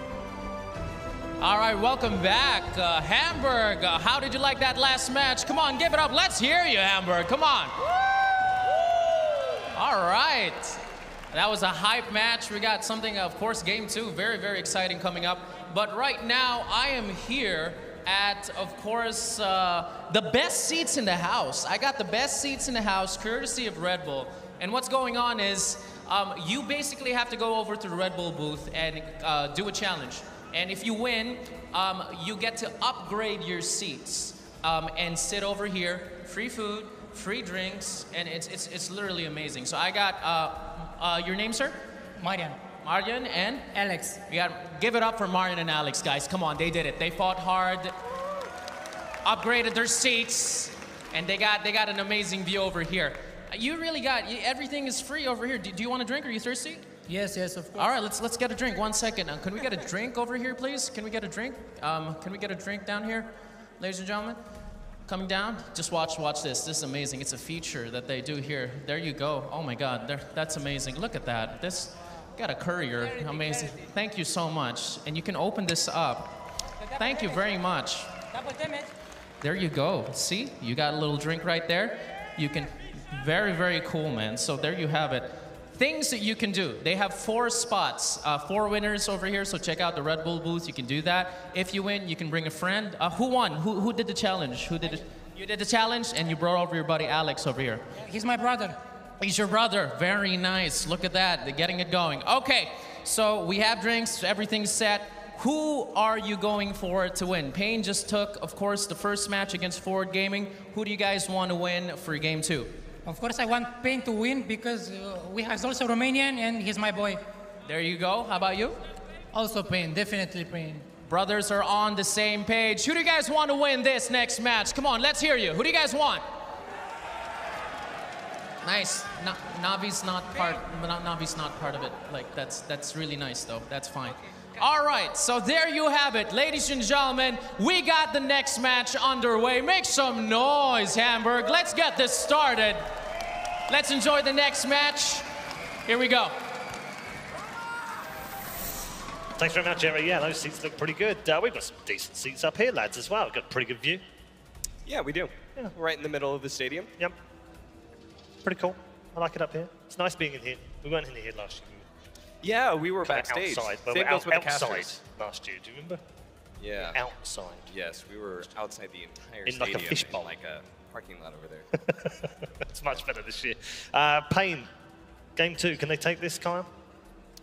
All right, welcome back. Uh, Hamburg, uh, how did you like that last match? Come on, give it up. Let's hear you, Hamburg. Come on. All right. That was a hype match. We got something, of course, game two. Very, very exciting coming up. But right now, I am here at, of course, uh, the best seats in the house. I got the best seats in the house, courtesy of Red Bull. And what's going on is um, you basically have to go over to the Red Bull booth and uh, do a challenge. And if you win, um, you get to upgrade your seats um, and sit over here. Free food, free drinks, and it's, it's, it's literally amazing. So I got uh, uh, your name, sir? Marian. Marian and Alex. We got give it up for Marian and Alex, guys. Come on, they did it. They fought hard, upgraded their seats, and they got they got an amazing view over here. You really got everything is free over here. Do, do you want a drink? Are you thirsty? Yes, yes, of course. All right, let's let's get a drink. One second. Uh, can we get a drink over here, please? Can we get a drink? Um, can we get a drink down here, ladies and gentlemen? Coming down. Just watch watch this. This is amazing. It's a feature that they do here. There you go. Oh my God, there, that's amazing. Look at that. This got a courier. Amazing. Thank you so much. And you can open this up. Thank you very much. There you go. See, you got a little drink right there. You can, very, very cool, man. So there you have it. Things that you can do. They have four spots, uh, four winners over here. So check out the Red Bull booth. You can do that. If you win, you can bring a friend. Uh, who won? Who, who did the challenge? Who did it? You did the challenge, and you brought over your buddy Alex over here. He's my brother. He's your brother. Very nice. Look at that. They're getting it going. Okay, so we have drinks. Everything's set. Who are you going for to win? paiN just took, of course, the first match against Forward Gaming. Who do you guys want to win for game two? Of course, I want paiN to win because uh, we have also Romanian and he's my boy. There you go. How about you? Also paiN, definitely paiN. Brothers are on the same page. Who do you guys want to win this next match? Come on, let's hear you. Who do you guys want? Nice. Na- Navi's not part. Not, Navi's not part of it. Like that's that's really nice though. That's fine. All right, so there you have it, ladies and gentlemen. We got the next match underway. Make some noise, Hamburg. Let's get this started. Let's enjoy the next match. Here we go. Thanks very much, Jerry. Yeah, those seats look pretty good. Uh, we've got some decent seats up here, lads, as well. We've got a pretty good view. Yeah, we do. Yeah. Right in the middle of the stadium. Yep. Pretty cool. I like it up here. It's nice being in here. We weren't in here last year. Yeah, we were Kinda backstage. Outside. Well, Same we're goes out, with the outside casters. last year. Do you remember? Yeah. Outside. Yes, we were outside the entire In like a stadium fishbowl. like a parking lot over there. it's much better this year. Uh, paiN, game two. Can they take this, Kyle?